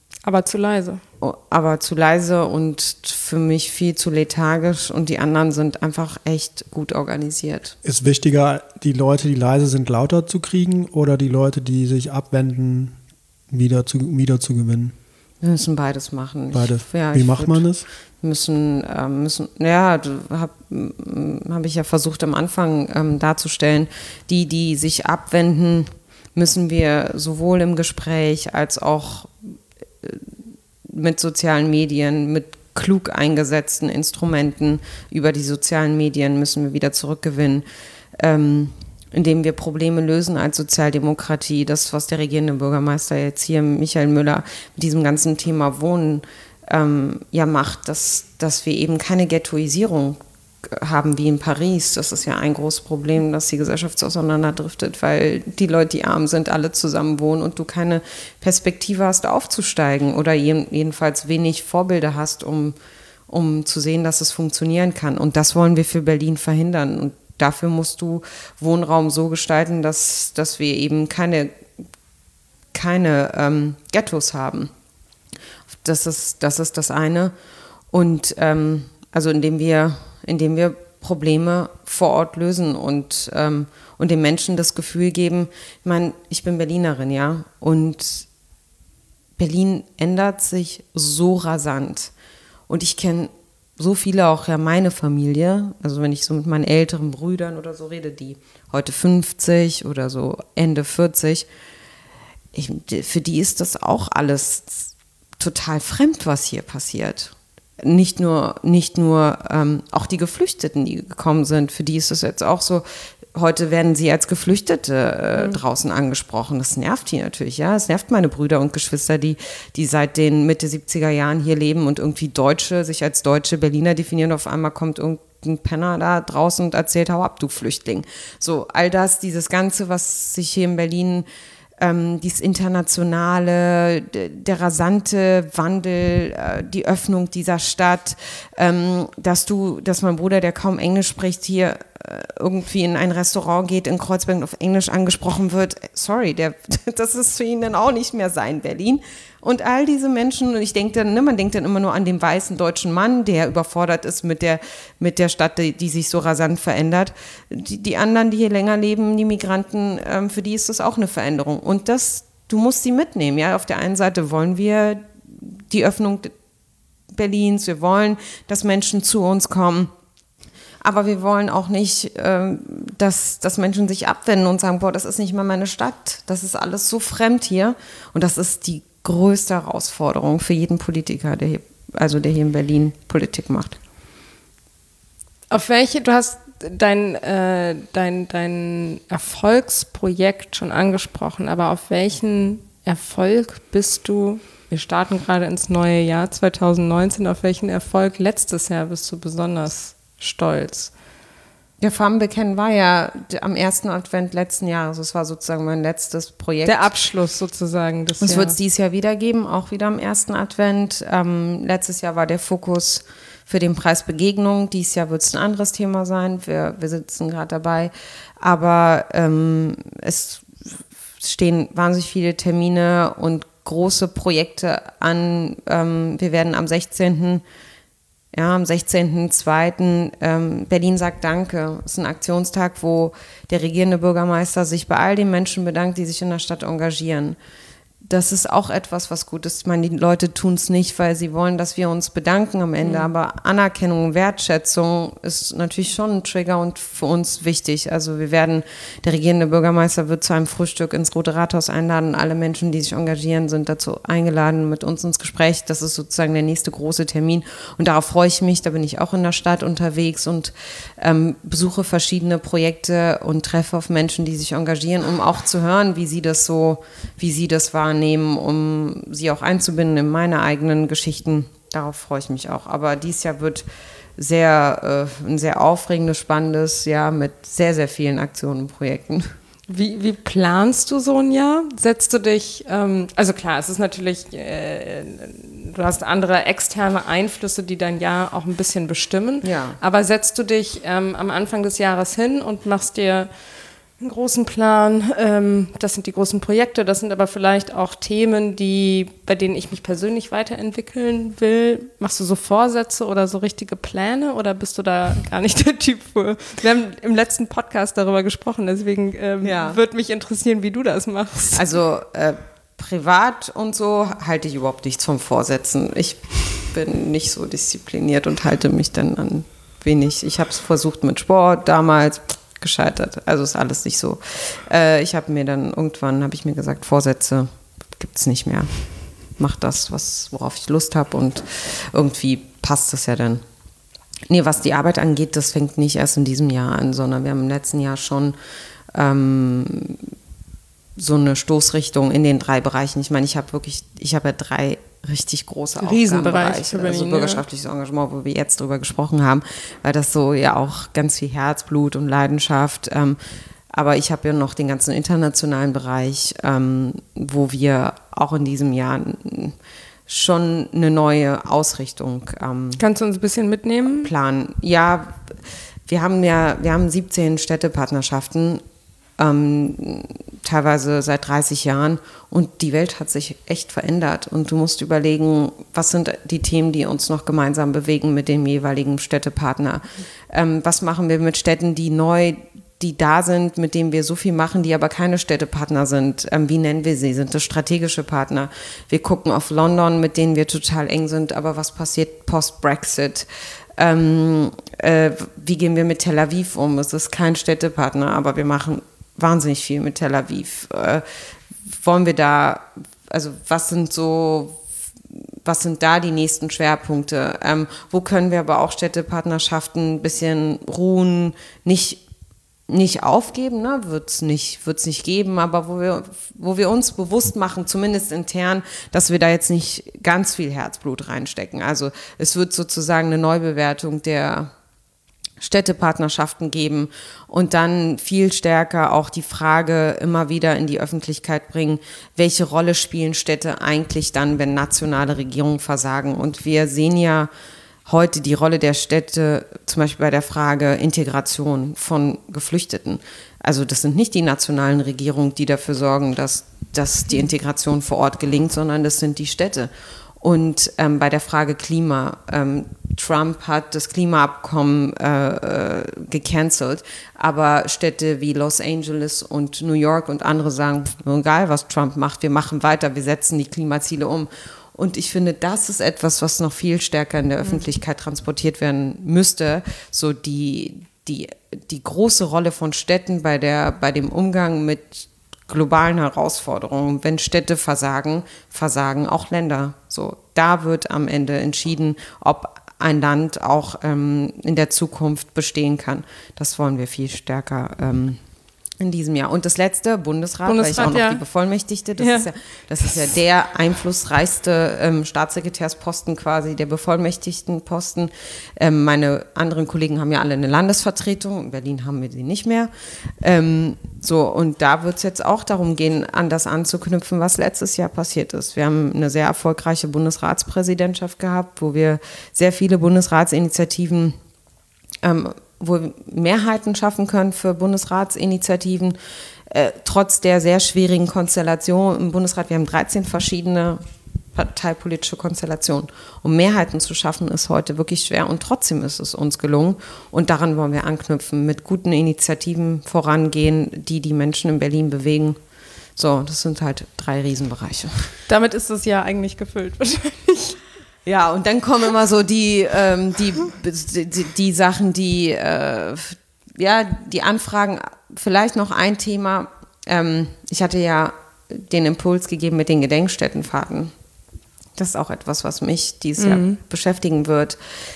aber zu leise. Aber zu leise und für mich viel zu lethargisch und die anderen sind einfach echt gut organisiert. Ist wichtiger, die Leute, die leise sind, lauter zu kriegen oder die Leute, die sich abwenden, wieder zu, wieder zu gewinnen? Wir müssen beides machen. Beides. Ich, ja, Wie macht man das? Müssen, äh, müssen, ja, habe hab ich ja versucht am Anfang ähm, darzustellen, die, die sich abwenden, müssen wir sowohl im Gespräch als auch mit sozialen Medien, mit klug eingesetzten Instrumenten über die sozialen Medien müssen wir wieder zurückgewinnen, ähm, indem wir Probleme lösen als Sozialdemokratie. Das, was der regierende Bürgermeister jetzt hier, Michael Müller, mit diesem ganzen Thema Wohnen ähm, ja macht, dass, dass wir eben keine Ghettoisierung haben wie in Paris. Das ist ja ein großes Problem, dass die Gesellschaft auseinanderdriftet, weil die Leute, die arm sind, alle zusammen wohnen und du keine Perspektive hast, aufzusteigen oder jedenfalls wenig Vorbilder hast, um, um zu sehen, dass es funktionieren kann. Und das wollen wir für Berlin verhindern. Und dafür musst du Wohnraum so gestalten, dass, dass wir eben keine, keine ähm, Ghettos haben. Das ist, das ist das eine. Und ähm, also indem wir indem wir Probleme vor Ort lösen und, ähm, und den Menschen das Gefühl geben, ich meine, ich bin Berlinerin, ja, und Berlin ändert sich so rasant. Und ich kenne so viele, auch ja meine Familie, also wenn ich so mit meinen älteren Brüdern oder so rede, die heute 50 oder so Ende 40, ich, für die ist das auch alles total fremd, was hier passiert nicht nur, nicht nur ähm, auch die Geflüchteten, die gekommen sind, für die ist es jetzt auch so, heute werden sie als Geflüchtete äh, mhm. draußen angesprochen. Das nervt die natürlich, ja. Es nervt meine Brüder und Geschwister, die, die seit den Mitte 70er Jahren hier leben und irgendwie Deutsche, sich als deutsche Berliner definieren. Und auf einmal kommt irgendein Penner da draußen und erzählt, hau ab, du Flüchtling. So, all das, dieses Ganze, was sich hier in Berlin ähm, dieses internationale, der rasante Wandel, äh, die Öffnung dieser Stadt, ähm, dass du, dass mein Bruder, der kaum Englisch spricht, hier äh, irgendwie in ein Restaurant geht in Kreuzberg auf Englisch angesprochen wird. Sorry, der, das ist für ihn dann auch nicht mehr sein Berlin. Und all diese Menschen, und ich denke dann, ne, man denkt dann immer nur an den weißen deutschen Mann, der überfordert ist mit der, mit der Stadt, die, die sich so rasant verändert. Die, die anderen, die hier länger leben, die Migranten, ähm, für die ist das auch eine Veränderung. Und das, du musst sie mitnehmen. Ja, auf der einen Seite wollen wir die Öffnung Berlins, wir wollen, dass Menschen zu uns kommen. Aber wir wollen auch nicht, ähm, dass, dass Menschen sich abwenden und sagen, boah, das ist nicht mehr meine Stadt, das ist alles so fremd hier. Und das ist die größte Herausforderung für jeden Politiker, der hier, also der hier in Berlin Politik macht. Auf welche, du hast dein, äh, dein, dein Erfolgsprojekt schon angesprochen, aber auf welchen Erfolg bist du, wir starten gerade ins neue Jahr 2019, auf welchen Erfolg letztes Jahr bist du besonders stolz? Der Farben bekennen war ja am ersten Advent letzten Jahres. Das war sozusagen mein letztes Projekt. Der Abschluss sozusagen. Das wird es dieses Jahr wieder geben, auch wieder am ersten Advent. Ähm, letztes Jahr war der Fokus für den Preis Begegnung. Dieses Jahr wird es ein anderes Thema sein. Wir, wir sitzen gerade dabei. Aber ähm, es stehen wahnsinnig viele Termine und große Projekte an. Ähm, wir werden am 16. Ja, am 16.02. Ähm, Berlin sagt Danke. Das ist ein Aktionstag, wo der regierende Bürgermeister sich bei all den Menschen bedankt, die sich in der Stadt engagieren das ist auch etwas, was gut ist. Ich meine, die Leute tun es nicht, weil sie wollen, dass wir uns bedanken am Ende. Mhm. Aber Anerkennung, Wertschätzung ist natürlich schon ein Trigger und für uns wichtig. Also wir werden, der regierende Bürgermeister wird zu einem Frühstück ins Rote Rathaus einladen. Alle Menschen, die sich engagieren, sind dazu eingeladen, mit uns ins Gespräch. Das ist sozusagen der nächste große Termin. Und darauf freue ich mich. Da bin ich auch in der Stadt unterwegs und ähm, besuche verschiedene Projekte und treffe auf Menschen, die sich engagieren, um auch zu hören, wie sie das so, wie sie das waren wahrnehmen, um sie auch einzubinden in meine eigenen Geschichten. Darauf freue ich mich auch. Aber dieses Jahr wird sehr, äh, ein sehr aufregendes, spannendes Jahr mit sehr, sehr vielen Aktionen und Projekten. Wie, wie planst du so ein Jahr? Setzt du dich, ähm, also klar, es ist natürlich, äh, du hast andere externe Einflüsse, die dein Jahr auch ein bisschen bestimmen. Ja. Aber setzt du dich ähm, am Anfang des Jahres hin und machst dir einen großen Plan. Ähm, das sind die großen Projekte. Das sind aber vielleicht auch Themen, die, bei denen ich mich persönlich weiterentwickeln will. Machst du so Vorsätze oder so richtige Pläne oder bist du da gar nicht der Typ für? Wir haben im letzten Podcast darüber gesprochen, deswegen ähm, ja. würde mich interessieren, wie du das machst. Also äh, privat und so halte ich überhaupt nichts vom Vorsätzen. Ich bin nicht so diszipliniert und halte mich dann an wenig. Ich habe es versucht mit Sport damals gescheitert. Also ist alles nicht so. Äh, ich habe mir dann irgendwann, habe ich mir gesagt, Vorsätze gibt es nicht mehr. Mach das, was, worauf ich Lust habe und irgendwie passt es ja dann. Nee, was die Arbeit angeht, das fängt nicht erst in diesem Jahr an, sondern wir haben im letzten Jahr schon ähm, so eine Stoßrichtung in den drei Bereichen. Ich meine, ich habe wirklich, ich habe ja drei richtig große Aufgabenbereiche, also bürgerschaftliches Engagement, wo wir jetzt drüber gesprochen haben, weil das so ja auch ganz viel Herzblut und Leidenschaft. Ähm, aber ich habe ja noch den ganzen internationalen Bereich, ähm, wo wir auch in diesem Jahr schon eine neue Ausrichtung. Ähm, Kannst du uns ein bisschen mitnehmen? Planen. Ja, wir haben ja, wir haben 17 Städtepartnerschaften ähm, teilweise seit 30 Jahren. Und die Welt hat sich echt verändert. Und du musst überlegen, was sind die Themen, die uns noch gemeinsam bewegen mit dem jeweiligen Städtepartner? Ähm, was machen wir mit Städten, die neu die da sind, mit denen wir so viel machen, die aber keine Städtepartner sind. Ähm, wie nennen wir sie? Sind das strategische Partner? Wir gucken auf London, mit denen wir total eng sind, aber was passiert post-Brexit? Ähm, äh, wie gehen wir mit Tel Aviv um? Es ist kein Städtepartner, aber wir machen wahnsinnig viel mit Tel Aviv. Äh, wollen wir da, also was sind so, was sind da die nächsten Schwerpunkte? Ähm, wo können wir aber auch Städtepartnerschaften ein bisschen ruhen, nicht nicht aufgeben, ne? wird es nicht, wird's nicht geben, aber wo wir, wo wir uns bewusst machen, zumindest intern, dass wir da jetzt nicht ganz viel Herzblut reinstecken. Also es wird sozusagen eine Neubewertung der Städtepartnerschaften geben und dann viel stärker auch die Frage immer wieder in die Öffentlichkeit bringen, welche Rolle spielen Städte eigentlich dann, wenn nationale Regierungen versagen. Und wir sehen ja heute die Rolle der Städte zum Beispiel bei der Frage Integration von Geflüchteten. Also das sind nicht die nationalen Regierungen, die dafür sorgen, dass, dass die Integration vor Ort gelingt, sondern das sind die Städte. Und ähm, bei der Frage Klima, ähm, Trump hat das Klimaabkommen äh, äh, gecancelt, aber Städte wie Los Angeles und New York und andere sagen, egal was Trump macht, wir machen weiter, wir setzen die Klimaziele um. Und ich finde, das ist etwas, was noch viel stärker in der mhm. Öffentlichkeit transportiert werden müsste. So die, die, die große Rolle von Städten bei, der, bei dem Umgang mit globalen Herausforderungen. Wenn Städte versagen, versagen auch Länder. So, da wird am Ende entschieden, ob ein Land auch ähm, in der Zukunft bestehen kann. Das wollen wir viel stärker ähm, in diesem Jahr. Und das letzte, Bundesrat, Bundesrat weil ich auch noch ja. die Bevollmächtigte, das, ja. Ist ja, das ist ja der einflussreichste ähm, Staatssekretärsposten quasi, der bevollmächtigten Posten. Ähm, meine anderen Kollegen haben ja alle eine Landesvertretung, in Berlin haben wir sie nicht mehr. Ähm, so, und da wird es jetzt auch darum gehen, an das anzuknüpfen, was letztes Jahr passiert ist. Wir haben eine sehr erfolgreiche Bundesratspräsidentschaft gehabt, wo wir sehr viele Bundesratsinitiativen ähm, wohl Mehrheiten schaffen können für Bundesratsinitiativen, äh, trotz der sehr schwierigen Konstellation im Bundesrat. Wir haben 13 verschiedene parteipolitische Konstellationen. Um Mehrheiten zu schaffen, ist heute wirklich schwer und trotzdem ist es uns gelungen. Und daran wollen wir anknüpfen, mit guten Initiativen vorangehen, die die Menschen in Berlin bewegen. So, das sind halt drei Riesenbereiche. Damit ist das Jahr eigentlich gefüllt, wahrscheinlich. Ja, und dann kommen immer so die, ähm, die, die, die, Sachen, die, äh, ja, die Anfragen. Vielleicht noch ein Thema. Ähm, ich hatte ja den Impuls gegeben mit den Gedenkstättenfahrten. Das ist auch etwas, was mich dieses mhm. Jahr beschäftigen wird.